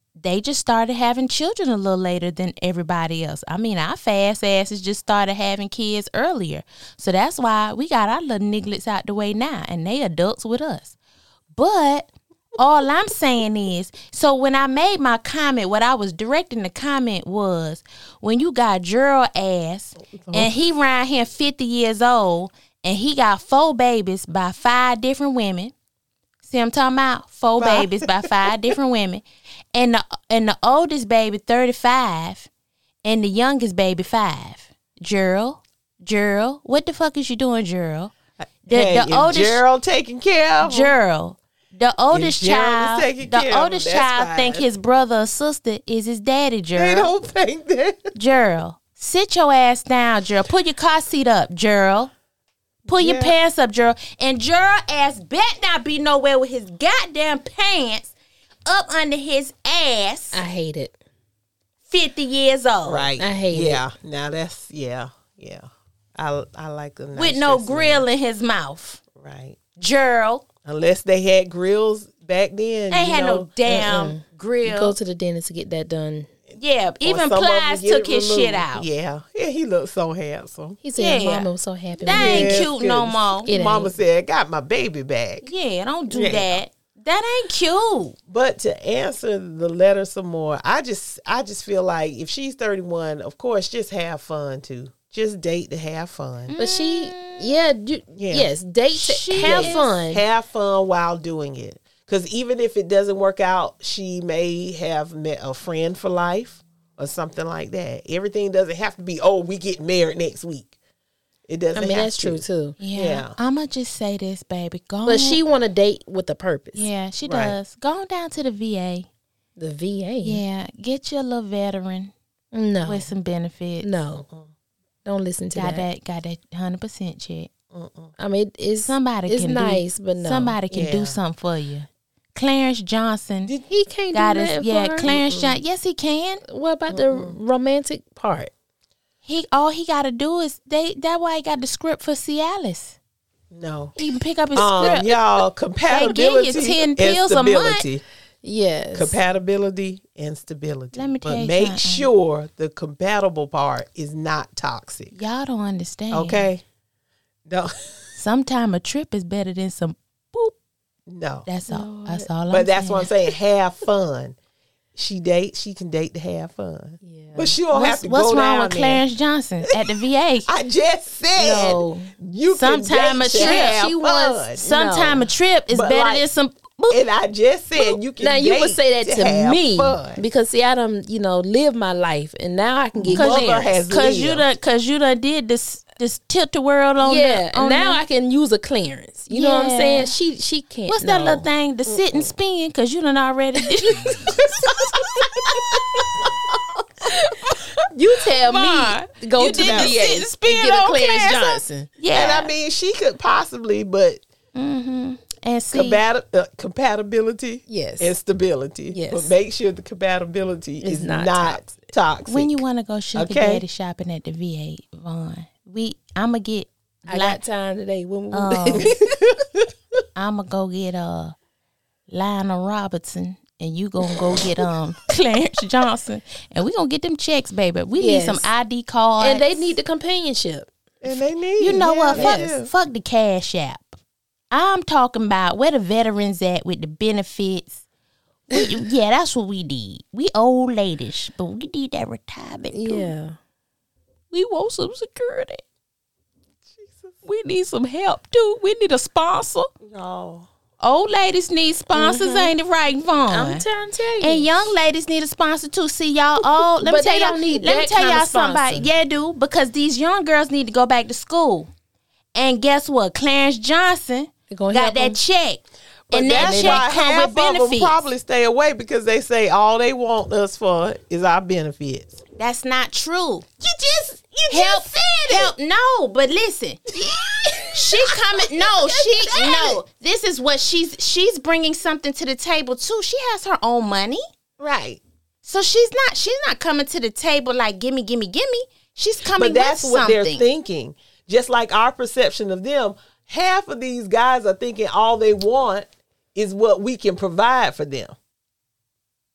they just started having children a little later than everybody else. I mean, our fast asses just started having kids earlier, so that's why we got our little nigglets out the way now, and they adults with us. But all I'm saying is, so when I made my comment, what I was directing the comment was, when you got Gerald ass and he around here 50 years old and he got four babies by five different women. See, what I'm talking about four babies by five different women, and the and the oldest baby 35, and the youngest baby five. Gerald, Gerald, what the fuck is you doing, Gerald? The, hey, the if Gerald taking care of 'em, Gerald. The oldest Gerald is child, taking care of the him, oldest that's child fine. think his brother or sister is his daddy, They Gerald. don't think that. Gerald, sit your ass down, Gerald. Pull your car seat up, Gerald. Pull your Yeah. pants up, Gerald. And Gerald ass bet not be nowhere with his goddamn pants up under his ass. I hate it. Fifty years old, Right. I hate it. yeah. Now that's yeah, yeah. I I like them nice With no dresses. grill in his mouth, Right. Gerald. Unless they had grills back then. They you had know, uh-uh. no damn grill. Go to the dentist to get that done. yeah, or even some of 'em Plies get it took his shit removed. out. Yeah. Yeah, he looked so handsome. He said, Yeah. "Mama, I'm so happy." That when you- ain't Yes, cute no goodness. more. It ain't. Mama said, got my baby back. Yeah, don't do Yeah. that. That ain't cute. But to answer the letter some more, I just I just feel like if she's thirty one, of course, just have fun too. Just date to have fun. But she, yeah, you, Yeah. yes, date, She have is- fun. Have fun while doing it. Because even if it doesn't work out, she may have met a friend for life or something like that. Everything doesn't have to be, oh, we get married next week. It doesn't I mean, have that's to. true too. Yeah. Yeah. I'ma just say this, baby. Go on. But she want to date with a purpose. Oh. Yeah, she Right. does. Go on down to the VA. The VA. Yeah. Get your little veteran No. with some benefits. Uh-uh. no. Don't listen Oh. to Got that. that got that hundred percent check. I mean, it's Somebody It's can nice, do, but no. somebody can do Yeah. something for you. Clarence Johnson He can't got do us that. yeah, for her. Mm. Clarence Johnson. Yes he can. What about the romantic part? He all he gotta do is they that why he got the script for Cialis. No. He can pick up his Oh, Um, script. y'all, compatibility 10 and pills a month. stability. Yes. Compatibility and stability. Let me tell but you make something. sure the compatible part is not toxic. Y'all don't understand. Okay? No. Sometime a trip is better than some boop No. That's all. That's all. But I'm that's saying. what I'm saying. Have fun. She date. She can date to have fun. Yeah. But she don't have What's, to what's go wrong down with there. Clarence Johnson at the VA? I just said No. you can sometime a date to trip. have She fun. wants sometime a trip is But better like- than some. boop. and I just said you can. now you would date say that to, have me fun. because see, I done you know live my life, and now I can get Mother clearance. has Cause you lived. done, cause you done did this, this tilt the world on. yeah. the, on now the- I can use a clearance. You know what I'm Yeah. saying? She she can't. what's that no. little thing? The sit and spin. Cause you done already. Did. You tell Vaughn, me go you to did the the VA sit and and spin get a on Clarence Clarence. Johnson. yeah, And I mean, she could possibly, but and see, compat- uh, compatibility, Yes. and stability. Yes. but make sure the compatibility is not not, toxic. when you want to go sugar Okay. daddy shopping at the VA, Vaughn, we I'ma get I got time today. When we I'ma go get uh Lionel Robertson and you gonna go get um Clarence Johnson and we gonna get them checks, baby. We Yes. need some ID cards. and they need the companionship. and they need. you know yeah, what? they Fuck, do. fuck the cash app. I'm talking about where the veterans at with the benefits. We, yeah, that's what we need. We old ladies, but we need that retirement. too. Yeah. We want some security. We need some help too. We need a sponsor. No. Old ladies need sponsors, ain't it right, Vaughn? Mm-hmm. I'm trying to tell you. And young ladies need a sponsor too. See y'all all. Let me But tell they y'all. don't need let me that tell kind of y'all somebody. sponsor. Yeah, do because these young girls need to go back to school. And guess what? Clarence Johnson They got gonna that help 'em. check, But and that that's check why come half with of them benefits. probably stay away because they say all they want us for is our benefits. That's not true. You just you help, help. No, but listen, she coming. No, she no. This is what she's she's bringing something to the table too. She has her own money. right. So she's not she's not coming to the table like gimme gimme gimme. She's coming But that's with what they're something. thinking. Just like our perception of them, half of these guys are thinking all they want is what we can provide for them.